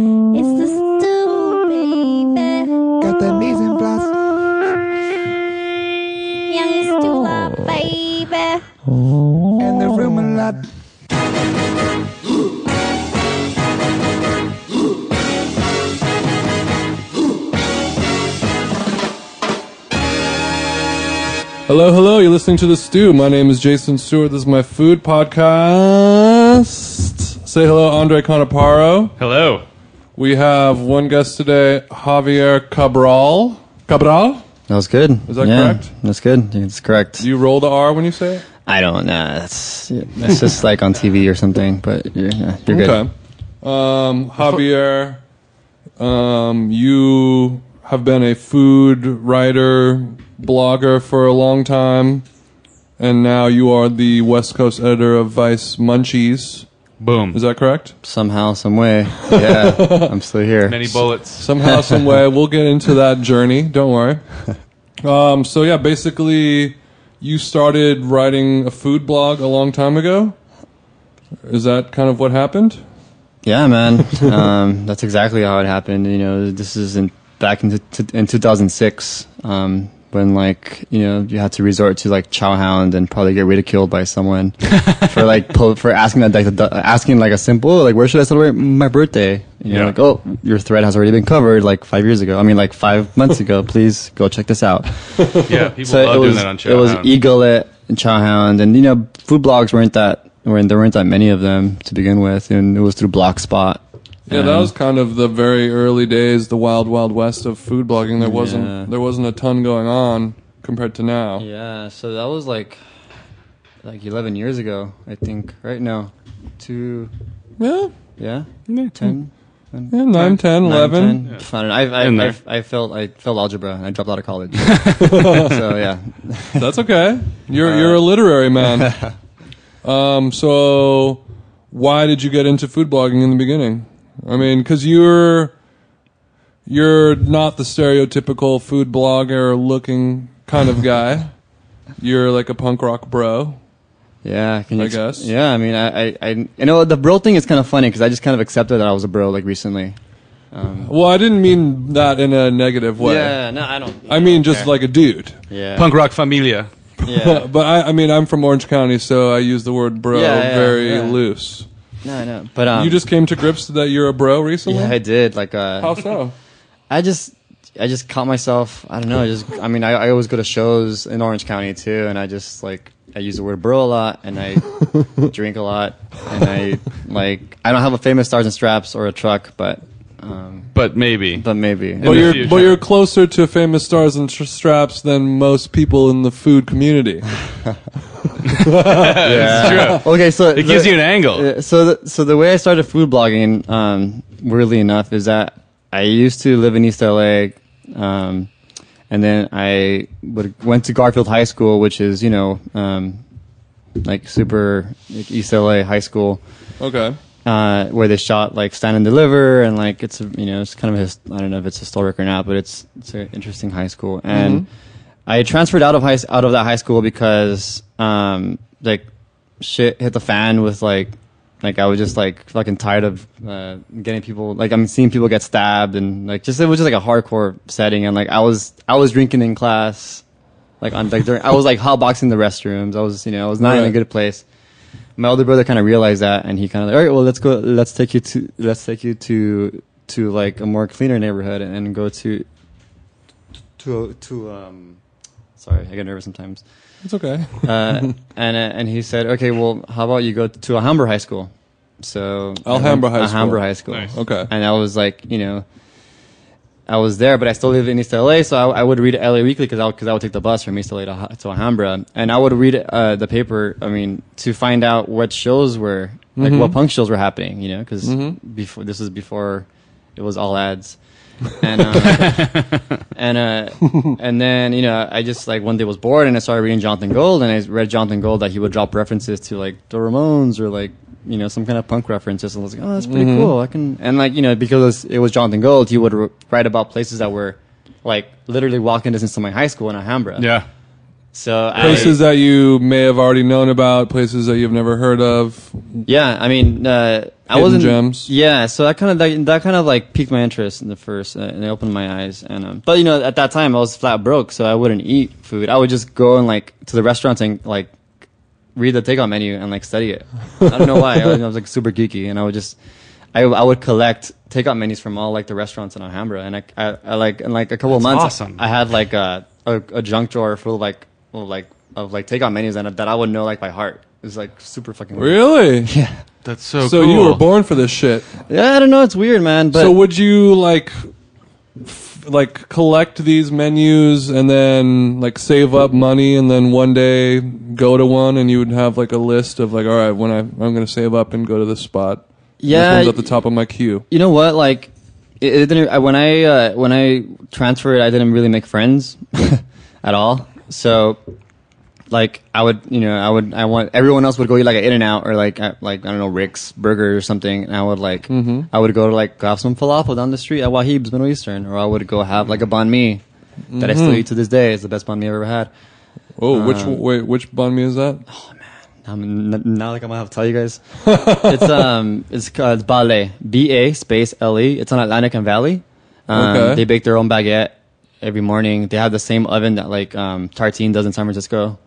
It's the stew, baby. Got the mise en place. Young Stewart, baby. And the room a lot. Hello, hello. You're listening to The Stew. My name is Jason Stewart. This is my food podcast. Say hello, Andre Conaparo. Hello. We have one guest today, Javier Cabral. Cabral? That was good. Is that yeah, correct? That's good. That's correct. Do you roll the R when you say it? I don't know. That's that's just like on TV or something. But you're, yeah, you're good. Okay. Um, Javier, um, you have been a food writer, blogger for a long time, and now you are the West Coast editor of Vice Munchies. Boom. Is that correct? Somehow, some way. Yeah, I'm still here. Many bullets. Somehow, some way, we'll get into that journey. Don't worry. Um, so yeah, basically, you started writing a food blog a long time ago. Is that kind of what happened? Yeah, man. um, that's exactly how it happened. You know, this is in back in t- in 2006 um, when like you know you had to resort to like Chowhound and probably get ridiculed by someone for like po- for asking that like asking like a simple oh, like where should I celebrate my birthday? You know, Yeah. like oh your thread has already been covered like five years ago. I mean like five months ago. Please go check this out. Yeah, people so love it was doing that on Chowhound. it was. eGullet and Chowhound, and you know, food blogs weren't that weren't there weren't that many of them to begin with, and it was through Blogspot. Yeah, that was kind of the very early days, the wild, wild west of food blogging. There wasn't there wasn't a ton going on compared to now. yeah. So that was like like eleven years ago, I think. Right? now, two. Yeah, Yeah, ten. yeah, 9, 10, Nine, 11. 10. I don't know. I, I, In I, there. I failed. I failed algebra and I dropped out of college. so yeah, That's okay. You're Uh, you're a literary man. um, so why did you get into food blogging in the beginning? I mean, because you're you're not the stereotypical food blogger looking kind of guy. You're like a punk rock bro. yeah. Can you I ex- guess. Yeah. I mean, I, I, I you know, the bro thing is kind of funny because I just kind of accepted that I was a bro like recently. Um, Well, I didn't mean that in a negative way. Yeah. No, I don't. I mean just like a dude. yeah. Punk rock familia. Yeah. but I, I mean, I'm from Orange County, so I use the word bro Yeah, yeah, very yeah. loose. No, I know. But um, you just came to grips that you're a bro recently. Yeah, I did. Like, uh, How so? I just, I just caught myself. I don't know. I just, I mean, I, I always go to shows in Orange County too, and I just like, I use the word bro a lot, and I drink a lot, and I like, I don't have a famous stars and straps or a truck, but, um, But maybe. but maybe. But the you're future. but you're closer to famous stars and tr- straps than most people in the food community. yeah. true. Okay, so It gives you an angle. So the, so the way I started food blogging, um, weirdly enough, is that I used to live in East LA, um, and then I would, went to Garfield High School, which is you know um, like super like East LA high school, Okay. Uh, where they shot like Stand and Deliver, and like it's a, you know it's kind of a, his- I don't know if it's historic or not, but it's it's an interesting high school. And I transferred out of high out of that high school because um, like shit hit the fan with like like I was just like fucking tired of uh, getting people like I'm seeing people get stabbed and like just it was just like a hardcore setting. And like I was I was drinking in class like on like during, I was like hotboxing the restrooms. I was you know I was not in a good place my older brother kind of realized that and he kind of like all right well let's go let's take you to let's take you to to like a more cleaner neighborhood and, and go to to to um sorry I get nervous sometimes It's okay. uh, and uh, and he said, okay, well, how about you go to Alhambra High School? So Alhambra High School. Alhambra High School. Nice. Okay. And I was like, you know, I was there, but I still live in East LA, so I, I would read LA Weekly because I, would- I would take the bus from East LA to, to Alhambra, and I would read uh, the paper. I mean, to find out what shows were like what punk shows were happening, you know, because before this was before it was all ads, and uh, and uh, and then you know I just like one day was bored and I started reading Jonathan Gold and I read Jonathan Gold that he would drop references to like the Ramones or like you know some kind of punk references. And I was like oh that's pretty cool. I can and like you know because it was Jonathan Gold he would r- write about places that were like literally walking distance to my high school in Alhambra. Yeah. So Places I, that you may have already known about, places that you've never heard of. yeah I mean uh, I Hidden wasn't gems. yeah so that kind of that, that kind of like piqued my interest in the first uh, and it opened my eyes and um, but you know at that time I was flat broke so I wouldn't eat food I would just go and like to the restaurants and like read the takeout menu and like study it I don't know why I was, I was like super geeky and I would just I, I would collect takeout menus from all like the restaurants in Alhambra and I, I, I like in like a couple of That's months awesome. I had like a, a, a junk drawer full of like of like of like takeout menus and that I would know like by heart it was like super fucking weird. Really? yeah That's so, So cool. you were born for this shit. yeah I don't know it's weird man but so would you like f- like collect these menus and then like save up money and then one day go to one and you would have like a list of like all right when I I'm going to save up and go to this spot. Yeah, this one's at the top of my queue. You know what? Like, it, it didn't. When I uh, when I transferred, I didn't really make friends at all. So, like, I would, you know, I would, I want everyone else would go eat like an In and Out or like, like I don't know, Rick's Burger or something, and I would like, I would go to like have some falafel down the street at Wahib's Middle Eastern, or I would go have like a banh mi that I still eat to this day. It's the best banh mi I've ever had. Oh, which Um, wait, which banh mi is that? Oh man, I mean, n- now like I'm gonna have to tell you guys. it's um, it's called Ba Le, B A space L E. It's on Atlantic and Valley. Um, Okay. They bake their own baguette every morning. They have the same oven that like um, Tartine does in San Francisco.